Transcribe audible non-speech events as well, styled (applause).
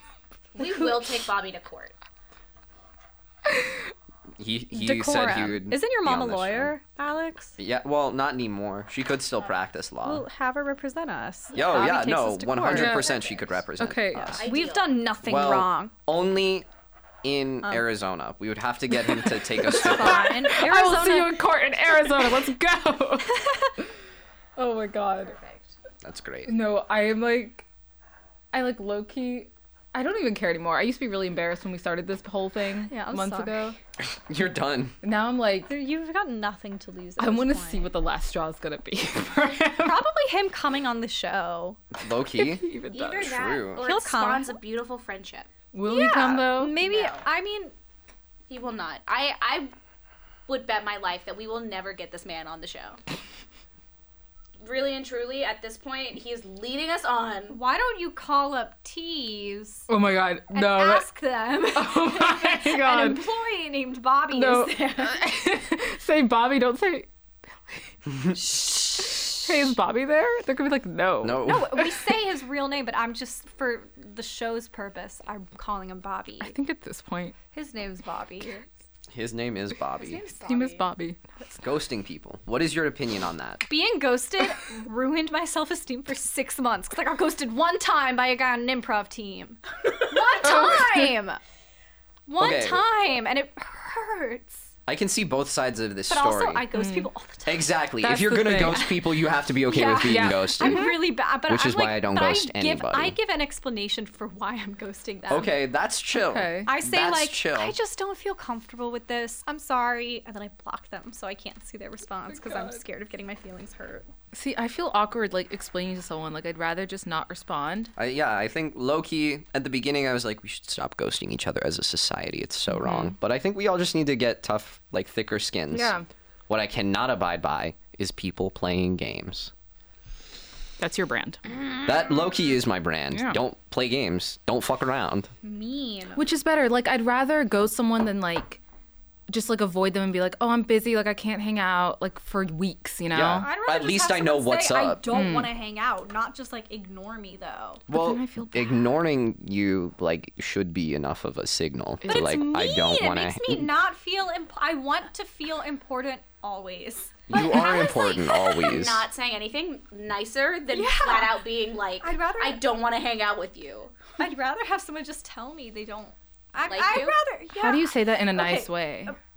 We will take Bobby to court. he he decorum. (laughs) said he would. um, Isn't your be mom a on this show. lawyer, Alex? Yeah, well, not anymore. She could still practice law. We'll have her represent us. Yo, Bobby yeah, takes no, us to one court. hundred percent, she could represent. Okay. us. We've done nothing well, wrong. Um. Only in Arizona, we would have to get him to take (laughs) us to court. Fine. Arizona. (laughs) I will see you in court in Arizona. (laughs) Let's go. (laughs) oh my god. That's great. No, I am like, I like low key. I don't even care anymore. I used to be really embarrassed when we started this whole thing Yeah, I'm months sorry. ago. You're done. Now I'm like, You've got nothing to lose. At I want to this see point. what the last straw is gonna be (laughs) for him. Probably him coming on the show. Low key. (laughs) Even done. Either that, True. or He'll it spawns come. a beautiful friendship. Will he come though? Maybe I mean He will not. I I would bet my life that we will never get this man on the show. really and truly, at this point, he is leading us on. Why don't you call up Tees Oh my god, and no. that- ask them? (laughs) oh my (laughs) An god. employee named Bobby No. is there. (laughs) say Bobby, (laughs) don't say (laughs) Hey, is Bobby there? They're gonna be like, no. No. No, Oh, we say his real name, but I'm just for the show's purpose. I'm calling him Bobby. I think at this point, His name's Bobby. His name is Bobby. he miss Bobby. Ghosting people. What is your opinion on that? Being ghosted ruined my self-esteem for six months because I got ghosted one time by a guy on an improv team. (laughs) One time. One Okay. time, and it hurts. I can see both sides of this But story. also, I Mm. ghost people all the time. Exactly. That's if you're the gonna thing. ghost people, you have to be okay Yeah. with being Yeah. ghosted. I'm really bad, but Which I'm is why like- I don't but ghost give, anybody. I give an explanation for why I'm ghosting them. Okay, that's chill. Okay. I say That's like, chill. I just don't feel comfortable with this. I'm sorry, and then I block them so I can't see their response Oh because I'm scared of getting my feelings hurt. See, I feel awkward like explaining to someone. Like, I'd rather just not respond. I, yeah, I think Loki. At the beginning, I was like, we should stop ghosting each other as a society. It's Mm-hmm. so wrong. But I think we all just need to get tough, like thicker skins. Yeah. What I cannot abide by is people playing games. That's your brand. Mm. That Loki is my brand. Yeah. Don't play games. Don't fuck around. Mean. Which is better. Like, I'd rather go someone than like just like avoid them and be like, oh, I'm busy. Like, I can't hang out like for weeks, you know? Yeah. I'd rather At just least have I know someone what's say, I up." don't Hmm. want to hang out, not just like ignore me though. well, then I feel bad. ignoring you like should be enough of a signal. But to, it's like mean. I don't it want makes me not feel. Imp- I want to feel important always. (laughs) You are (laughs) important always. Not saying anything nicer than flat out being like, I'd rather- I don't want to hang out with you. I'd rather have someone just tell me they don't. I, Like I'd you? rather. Yeah. How do you say that in a nice Okay. way?